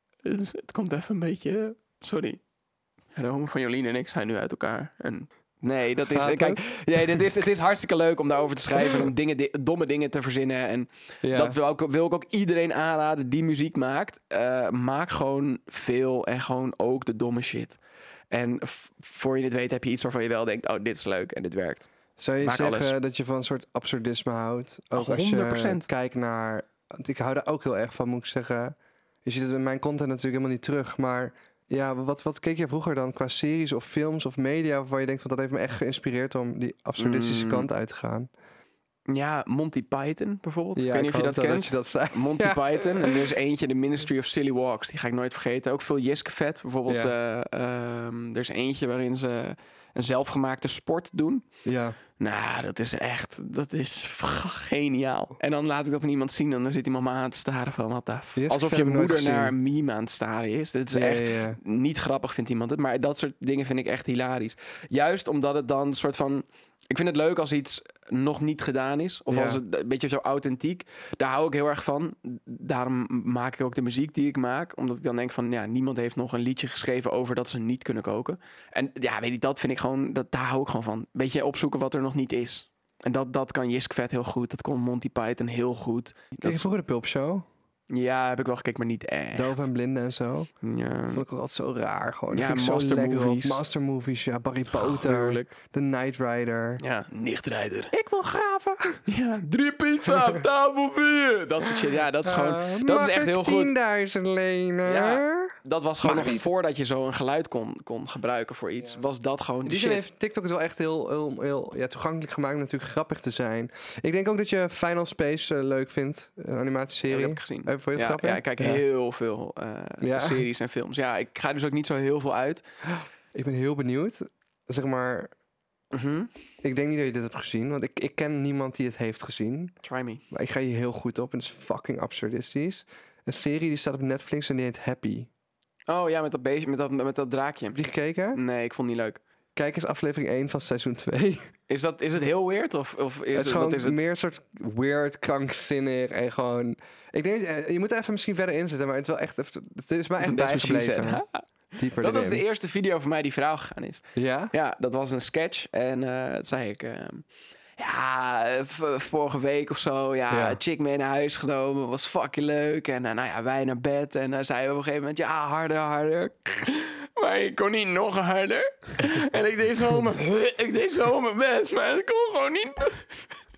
het is- het komt even een beetje. Sorry. De homo van Jolien en ik zijn nu uit elkaar. En nee, dat is. Gaat Kijk, nee, dit is, het is hartstikke leuk om daarover te schrijven. en Om dingen, di- domme dingen te verzinnen. En Ja. dat wil, ik- wil ik ook iedereen aanraden die muziek maakt. Eh, maak gewoon veel en gewoon ook de domme shit. En v- voor je het weet heb je iets waarvan je wel denkt: oh, dit is leuk en dit werkt. Zou je Maak zeggen alles. dat je van een soort absurdisme houdt? Ook als je 100%. kijkt naar... want Ik hou daar ook heel erg van, moet ik zeggen. Je ziet het in mijn content natuurlijk helemaal niet terug. Maar ja, wat, wat keek je vroeger dan qua series of films of media... waarvan je denkt, van, dat heeft me echt geïnspireerd om die absurdistische Mm. kant uit te gaan? Ja, Monty Python bijvoorbeeld. ik weet niet of je hoop dat wel kent. dat je dat zei. Monty Python. En er is eentje, de Ministry of Silly Walks. Die ga ik nooit vergeten. Ook veel Jiske Vet. Bijvoorbeeld, eh, ehm, er is eentje waarin ze een zelfgemaakte sport doen. Ja. Nou, dat is echt, dat is g- geniaal. En dan laat ik dat aan iemand zien. En dan zit iemand me aan het staren van, wat de f- Jiske Alsof Vet je heb ik nooit moeder gezien. naar een meme aan het staren is. Dit is Ja, echt ja, ja. niet grappig, vindt iemand het. Maar dat soort dingen vind ik echt hilarisch. Juist omdat het dan een soort van... Ik vind het leuk als iets nog niet gedaan is. Of Ja. als het een beetje zo authentiek. Daar hou ik heel erg van. Daarom maak ik ook de muziek die ik maak. Omdat ik dan denk van... Ja, niemand heeft nog een liedje geschreven over dat ze niet kunnen koken. En ja, weet je, dat vind ik gewoon... Dat, daar hou ik gewoon van. Beetje opzoeken wat er nog niet is. En dat, dat kan Jisk Vet heel goed. Dat kon Monty Python heel goed. Kijk, Dat is- vroeger de Pulp Show. ja, heb ik wel gekeken, maar niet echt. Doof en blinden en zo. Ja, Vond ik ook altijd zo raar. Gewoon. Mm. Ja, Vind ik zo master lekker op. movies. Master movies, ja. Barry Potter. gruwelijk. The Knight Rider. Ja, nichtrijder. Ik wil graven. Ja, drie pizza op tafel vier. Dat soort shit. Ja, dat is gewoon. Eh, dat mag is echt ik heel goed. 10.000 lenen. Ja. Dat was gewoon Mag nog niet. voordat je zo een geluid kon, kon gebruiken voor iets. Was dat gewoon In de die zin shit. heeft TikTok het wel echt heel, heel, heel ja, toegankelijk gemaakt om natuurlijk grappig te zijn. Ik denk ook dat je Final Space eh, leuk vindt, een Ja, animatieserie. dat heb ik gezien. Eh, vond je het ja, grappig? ja, ik kijk Ja. heel veel eh, Ja. series en films. Ja, ik ga dus ook niet zo heel veel uit. Ik ben heel benieuwd. Zeg maar, Mhm. Ik denk niet dat je dit hebt gezien, want ik, ik ken niemand die het heeft gezien. Try me. Maar ik ga hier heel goed op en het is fucking absurdistisch. Een serie die staat op Netflix en die heet Happy. Oh ja, met dat, beestje, met dat, met dat draakje. Heb je die gekeken? Nee, ik vond het niet leuk. Kijk eens aflevering 1 van seizoen 2. Is, dat, is het heel weird? Of, of is het is het, gewoon wat is het? meer een soort weird, krankzinnig en gewoon... Ik denk, eh, je moet er even misschien verder inzetten, maar het is wel echt... even- Het is mij echt That's what she bijgebleven. said. Dieper Dat was de e- erin. eerste video van mij die viraal gegaan is. Ja? Ja, dat was een sketch. En eh, dat zei ik. ehm, ja, eh, v- vorige week of zo. Ja, Ja. een chick mee naar huis genomen. Was fucking leuk. En eh, nou ja, wij naar bed. En dan zei we op een gegeven moment: ja, harder, harder. Maar ik kon niet nog harder. en ik deed zo mijn, ik deed zo mijn best, maar het kon gewoon niet.